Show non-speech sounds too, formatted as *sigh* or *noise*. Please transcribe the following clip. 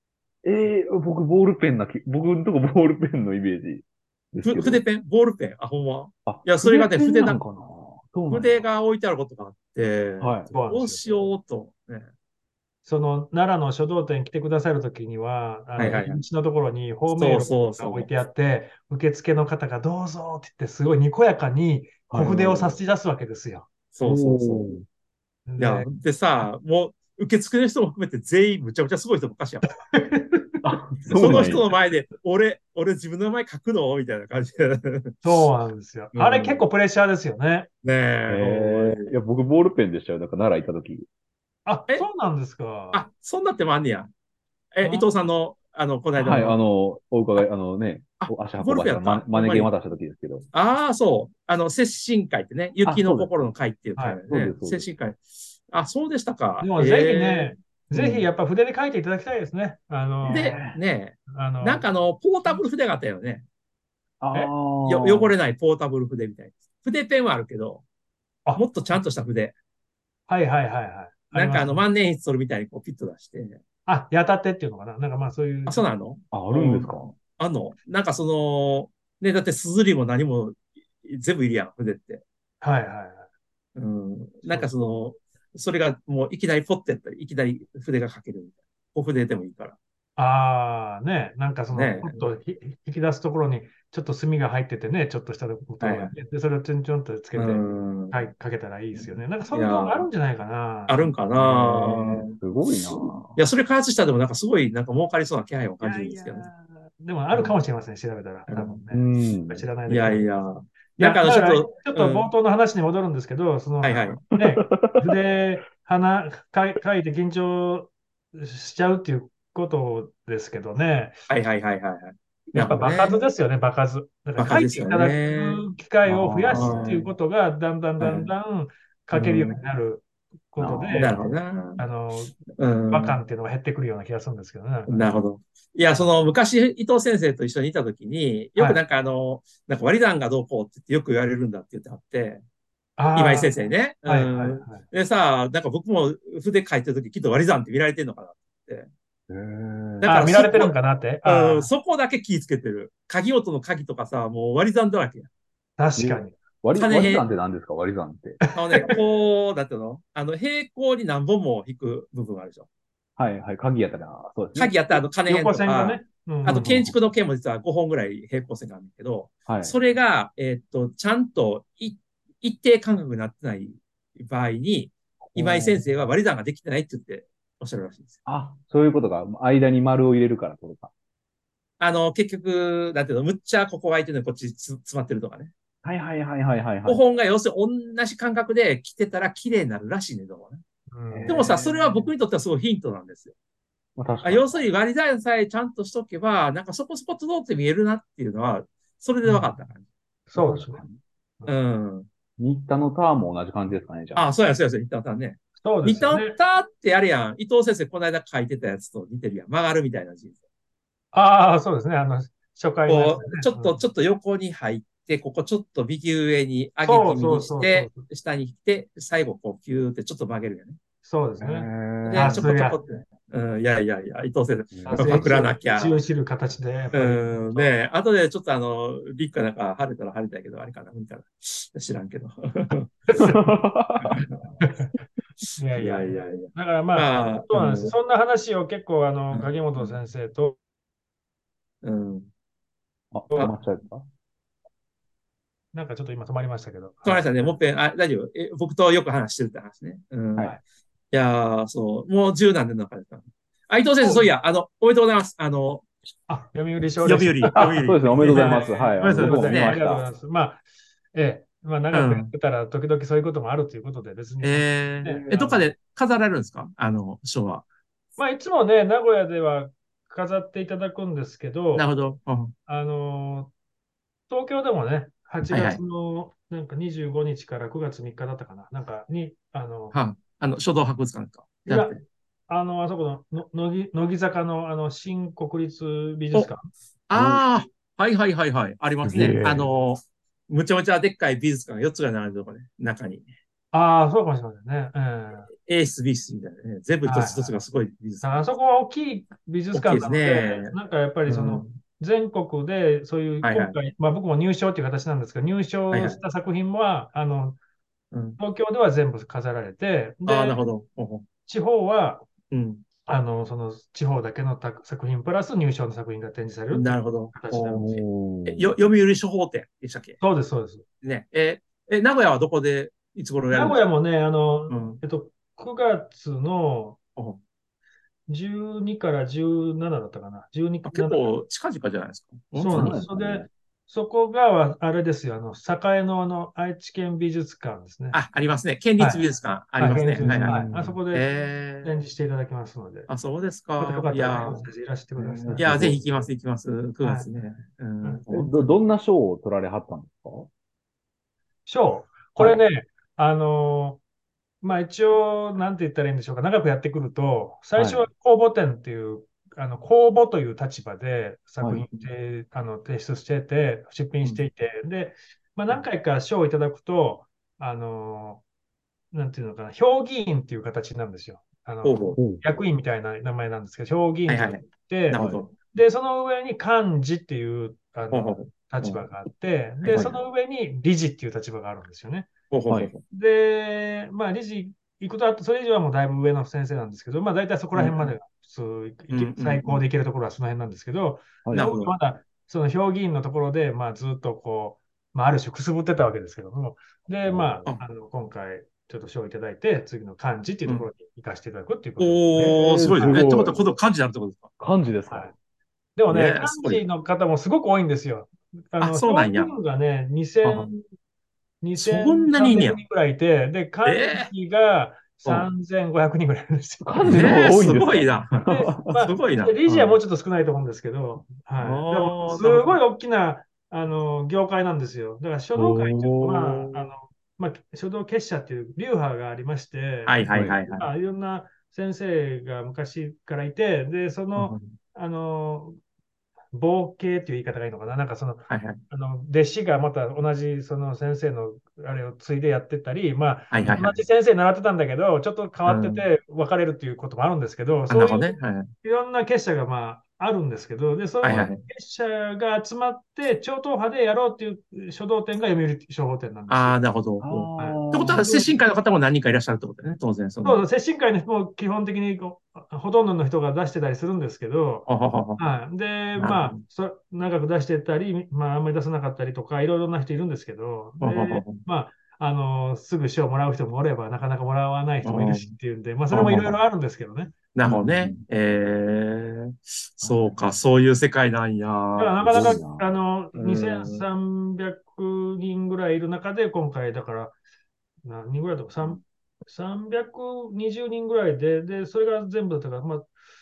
ええ僕、ボールペンなき、僕のとこボールペンのイメージですけふど。筆ペンボールペンあ、ほんま。あいやそれがねペン筆ななんんかな。そうなんだ筆。が置いてあることがあって、はい。そうなんどうですしよようと。ねその奈良の書道展来てくださるときには、あのはいはいはい入り口のところに芳そ名うそう録そうが置いてあって、受付の方がどうぞって言って、すごいにこやかに小筆を差し出すわけですよ。そうそうそう。いでや、でさ、もう、受付の人も含めて全員むちゃむちゃすごい人ばっかしやん。あ、そそうなんのや人の前で、俺、俺自分の名前書くのみたいな感じで。ね *laughs* そうなんですよ。うんあれ結構プレッシャーですよね。え。ええいや、僕、ボールペンでしたよ。なんか、奈良行った時。あ、えそうなんですか。あ、そんなってもあんねや。え、うん伊藤さんの、あの、この間の。はい、あの、お伺い、あのね、あお足ボ運ールばペンやした、ったま、マネゲン渡した時ですけど。ああ、そう。あの、接心会ってね、雪の心の会っていう会あねそうで。すはいそうですそう接です心会。あ、そうでしたか。でもぜひね、えーぜひやっぱ筆で書いていただきたいですね。あえの、ー。で、ね、あの、なんかあの、ポータブル筆があったよね。あえーよ汚れないポータブル筆みたいな。筆ペンはあるけど、あもっとちゃんとした筆。はいはいはいはい。なんかあのります万年筆取るみたいにこうピッと出して。あ、やたってっていうのかな。なんかまあそういう。あ、そうなのあ、あるんですか。あんのなんかその、ね、だってすずりも何も全部いるやん、筆って。はいはいはい。うん。なんかその、それがもういきなりポッてやったり、いきなり筆が書けるみたいな。お筆でもいいから。ああ、ね、なんかその、ねちょっとひ引き出すところに、ちょっと墨が入っててね、ちょっとしたところはいがはで、それをちょんちょんとつけて、うん。はい、かけたらいいですよね。なんかそういうのがあるんじゃないかな。あるんかなえーすごいな。いや、それ開発したらでもなんかすごいなんか儲かりそうな気配をい感やじるんいですけやどね。でもあるかもしれません、調べたら。多分うね。ん。知らないいだやけいや。いやなんかあのだからちょっとちょっとうん冒頭の話に戻るんですけど、その、はいはい。ね、筆、鼻、かい書いて緊張しちゃうっていうことですけどね、はいはいはいはいはい。やっぱな場んかね数ですよね、場数。だ場から数書いでてすいよただねく機会を増やすっていうことが、だんだんだんだん書けるようになることうんなでる、ほどな。あの、うん。和感っていうのが減ってくるような気がするんですけどね。なるほど。いや、その昔、伊藤先生と一緒にいたときに、よくなんかあの、なんか割り算がどうこうって言ってよく言われるんだって言ってあって、ああ、今井先生にね。はいうんはいはい。でさ、なんか僕も筆書いてるとききっと割り算って見られてんのかえだーからあ、見られてるんかなって。な。あうあん、、そこだけ気ぃつけてる。鍵音の鍵とかさ、もう割り算だらけ *laughs* や。確かに。割り金割り算って何ですか割り算って。あのね、こう、だっていうのあの、平行に何本も引く部分あるでしょ。 *laughs* はいはい。鍵やったら、そうですね。鍵やったらあの金編横と線がか、ね。うんあと建築の件も実は5本ぐらい平行線があるんだけど、はい。それが、えーっと、ちゃんとい一定間隔になってない場合に、今井先生は割り算ができてないって言っておっしゃるらしいです。あ、そういうことか。間に丸を入れるからってことか。あの、結局、なんていうの、むっちゃここ空いてるのにこっちつ詰まってるとかね。はいはいはいはいはい、 5はい。本が要するに同じ感覚で来てたら綺麗になるらしいね、どうもね。うんでもさ、それは僕にとってはすごいヒントなんですよ。まあ、確かあに。要するに割り算さえちゃんとしとけば、なんかそこそこ通って見えるなっていうのは、それで分かった感じ。そうですね。うん。新田のターンも同じ感じですかね、じゃあ。あそうや、そうや、そうや、三田さんね。そうで似すよたね。ったってあれやん。伊藤先生、この間書いてたやつと似てるやん。曲がるみたいな字。ああ、そうですね。あの、初回のやつこねう、ちょっと、ちょっと横に入って、ここちょっと右上に上げそう気味そうにしそうて、下に来て、最後こうキューってちょっと曲げるよね。そうですえね。であちょそこれちがょこってね。うん、いやいやいや、伊藤先ーあ生、パクらなきゃ。一応知る形で、やっぱりうん、ねえ、あとでちょっとあの、ビッグかなんか晴れたら晴れたけど、あれかな、無理かな。知らんけど。 *laughs* いやいや。 *laughs* いや。だからまあ、まあ、そうなんです。うんそんな話を結構、あうの、ん影本先生と、うん。あ、止まっちゃったなんかちょっと今止まりましたけど。そうなんですよね。もっぺん、あ、大丈夫。え、僕とよく話してるって話ね。うん。はいい。やー、そう。もう十何年の中で。あ、伊藤先生、そういや、あの、おめでとうございます。あの、あ、読売賞読売、です。読あ売。そうですね、おめでとうございます。はい。ごめんなさい、僕もごめん見なねまさいありしがとうございた。ます。まあ、ええ、まあ、長くやってたら、時々そういうこともあるということで、別に。えーねえ、どっかで飾られるんですかあの、賞は。まあ、いつもね、名古屋では飾っていただくんですけど、なるほど。うんあのー東京でもね、8はいはい月のなんか25日から9月3日だったかな、なんかに、あの、はあの、書道博物館か。じゃなくてあの、あそこのの乃木乃木坂のあの新国立美術館、ああ、はいはいはいはい。ありますすげね。えあの、むちゃむちゃでっかい美術館が4つが並んでるとこね。中に。ああ、そうかもしれませんね。うん、 A 室、B 室みたいなね。全部一つ一つがすごい美術館。あそこは大きい美術館なの大きいですねなんかやっぱりその、うん全国でそういう、今はい回、はいまあ僕も入賞っていう形なんですけど、入賞した作品は、あの、うん東京では全部飾られて、でああ、なるほど。ほうほ地方は、ううん。あの、その地方だけのた作品プラス入賞の作品が展示されるっていうなるほど。形になるんですおえーよ読売処方店でしたっけそうです、そうです。ね。え、え、名古屋はどこでいつ頃や名るんで古すか屋もね、あの、うんえっと、9月のうん12から17だったかな。12あか結構近々じゃないですか。そうなんです。そそうなんですねれで、そこが、あれですよ、あの、栄のあの、愛知県美術館ですね。あ、ありますね。県立美術館ありますね。ははいいはい。はいあそこでえ展ー、示していただきますので、あ、そうですまたよかか。っいたらやね、先生いらしてくださうんいい。や、ぜひ行きます、行きます。9月ね。うん。ど、どんな賞を取られはったんですか賞、これね、あのー、まあ一応、なんて言ったらいいんでしょうか、長くやってくると、最初は公募展っていう、あの、公募という立場で作品で、あの、提出してて、出品していて、で、まあ何回か賞をいただくと、あのー、なんていうのかな、評議員っていう形なんですよ。あの、ほうほ役員みたいな名前なんですけど、評議員はいはいはいでう。なるほど。で、その上に幹事っていう、あほうほの、う立場があって、はで、いその上に理事っていう立場があるんですよね。ほうほうほうはいで、まあ、理事行くと、あと、それ以上はもうだいぶ上の先生なんですけど、まあ、大体そこら辺までが普通、うんいけうん最高で行けるところはその辺なんですけど、はいなるほどまだ、その評議員のところで、まあ、ずっとこう、まあ、ある種くすぶってたわけですけども、で、まああ、あの、今回、ちょっと賞をいただいて、次の幹事っていうところに行かせていただくっていうことですね。おー、すごいですね。すごいえってことは、今度漢字になるってことですか漢字ですはいかでもねね、すごい幹事の方もすごく多いんですよ。あの、あそうなんや評議員がね、2000、2000、そんなにいんねや3000人ぐらいいて、で、幹事が3500人ぐらいいるんですよ。幹事の方が多ねいんですかえすごいな。でまあすごいな。で理事はもうちょっと少ないと思うんですけど、はい。あでーも、すごい大きな、あの、業界なんですよ。だから、書道界っていうのは、おーあの、まあ、書道結社っていう流派がありまして、はいはいはいはい。まあ、いろんな先生が昔からいて、で、その、あの、冒険っていう言い方がいいのかな。なんかその、はいはい。あの、弟子がまた同じその先生のあれを継いでやってたり、まはいはあ、いは同い。じ先生習ってたんだけど、ちょっと変わってて別れるっていうこともあるんですけど、あそなういるうほどね。はいはいいろんな結社がまあ、あるんですけど、で、そのはいはいはい結社が集まって、超党派でやろうっていう書道展が読売書法展なんですよ。ああ、なるほど。うんってことは、精神科医の方も何人かいらっしゃるってことだね、当然。そそうのそう、精神科医の人も基本的にこうほとんどの人が出してたりするんですけど、ほほほほはい。で、ほどまあ、そ長く出してたり、まあ、あんまり出さなかったりとか、いろいろな人いるんですけど、ほほほ *laughs* で、ほまあ、あの、すぐ賞もらう人もおれば、なかなかもらわない人もいるしっていうんで、まあ、それもいろいろあるんですけどね。なるほどね。ええ、そうか、そういう世界なんや。だから、なかなすごいか、なあの、うん2300人ぐらいいる中で、今回、だから、何人ぐらいだったか、3 320人ぐらいで、で、それが全部だったから、まあ、